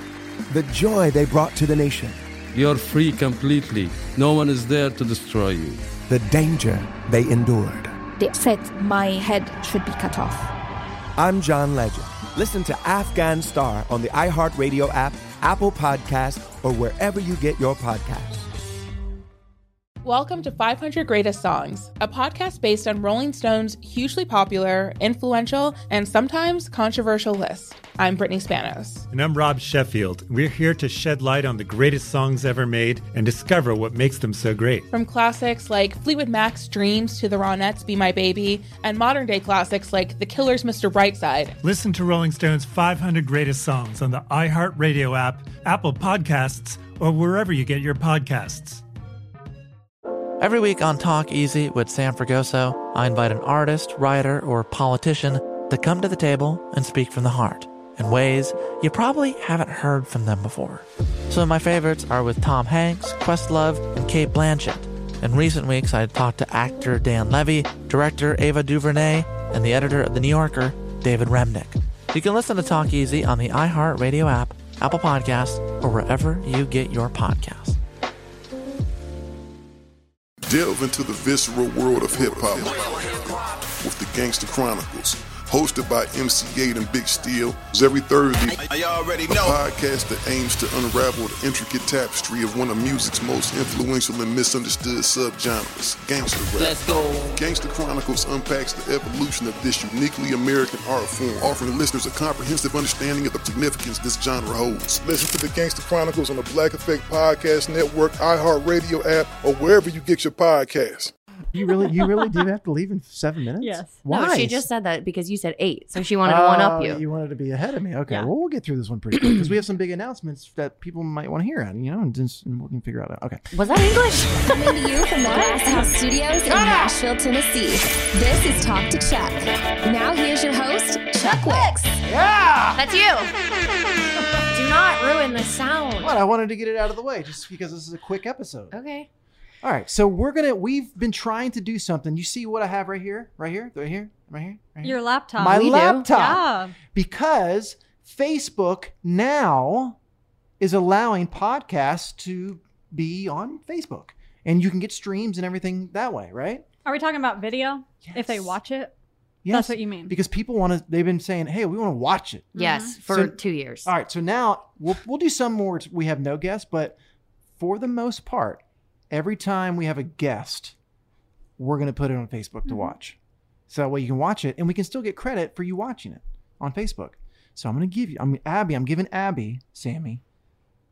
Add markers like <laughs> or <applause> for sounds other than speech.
The joy they brought to the nation, You're free completely. No one is there to destroy you. the danger they endured. They said my head should be cut off. I'm John Legend. Listen to Afghan Star on the iHeartRadio app, Apple Podcast, or wherever you get your podcasts. Welcome to 500 Greatest Songs, a podcast based on Rolling Stone's hugely popular, influential, and sometimes controversial list. I'm Brittany Spanos. And I'm Rob Sheffield. We're here to shed light on the greatest songs ever made and discover what makes them so great. From classics like Fleetwood Mac's Dreams to the Ronettes' Be My Baby, and modern day classics like The Killer's Mr. Brightside, Listen to Rolling Stone's 500 Greatest Songs on the iHeartRadio app, Apple Podcasts, or wherever you get your podcasts. Every week on Talk Easy with Sam Fragoso, I invite an artist, writer, or politician to come to the table and speak from the heart in ways you probably haven't heard from them before. Some of my favorites are with Tom Hanks, Questlove, and Kate Blanchett. In recent weeks, I talked to actor Dan Levy, director Ava DuVernay, and the editor of The New Yorker, David Remnick. You can listen to Talk Easy on the iHeartRadio app, Apple Podcasts, or wherever you get your podcasts. Delve into the visceral world of hip hop with the Gangster Chronicles, hosted by MC8 and Big Steel. It's every Thursday, I already a podcast that aims to unravel the intricate tapestry of one of music's most influential and misunderstood subgenres, gangster rap. go. Gangster Chronicles unpacks the evolution of this uniquely American art form, offering listeners a comprehensive understanding of the significance this genre holds. Listen to the Gangster Chronicles on the Black Effect Podcast Network, iHeartRadio app, or wherever you get your podcasts. You really, you really do have to leave in seven minutes. Yes. Why? No, she just said that because you said eight, so she wanted to one up Oh, you. You wanted to be ahead of me. Okay. Yeah. Well, we'll get through this one pretty quick because we have some big announcements that people might want to hear. And you know, and just and we can figure out. uh, Okay. Was that <laughs> English? Coming to you from the Glass House Studios Ah! in Nashville, Tennessee. This is Talk to Chuck. Now here's your host, Chuck Wicks. That's you. Do not ruin the sound. But I wanted to get it out of the way just because this is a quick episode. Okay. All right. So we're gonna. We've been trying to do something. You see what I have right here, right here, right here, right here, right here. Your laptop. My We do. laptop. Yeah. because Facebook now is allowing podcasts to be on Facebook, and you can get streams and everything that way, right? Are we talking about video? If they Yes. watch it? <laughs> Yes, That's what you mean. Because people want to. They've been saying, "Hey, we want to watch it." Yes, for So- two years. All right. So now we'll we'll do some more. We have no guest, but for the most part, every time we have a guest, we're gonna put it on Facebook Mm-hmm. to watch. So that way you can watch it, and we can still get credit for you watching it on Facebook. So I'm gonna give you. I'm Abby. I'm giving Abby, Sammy.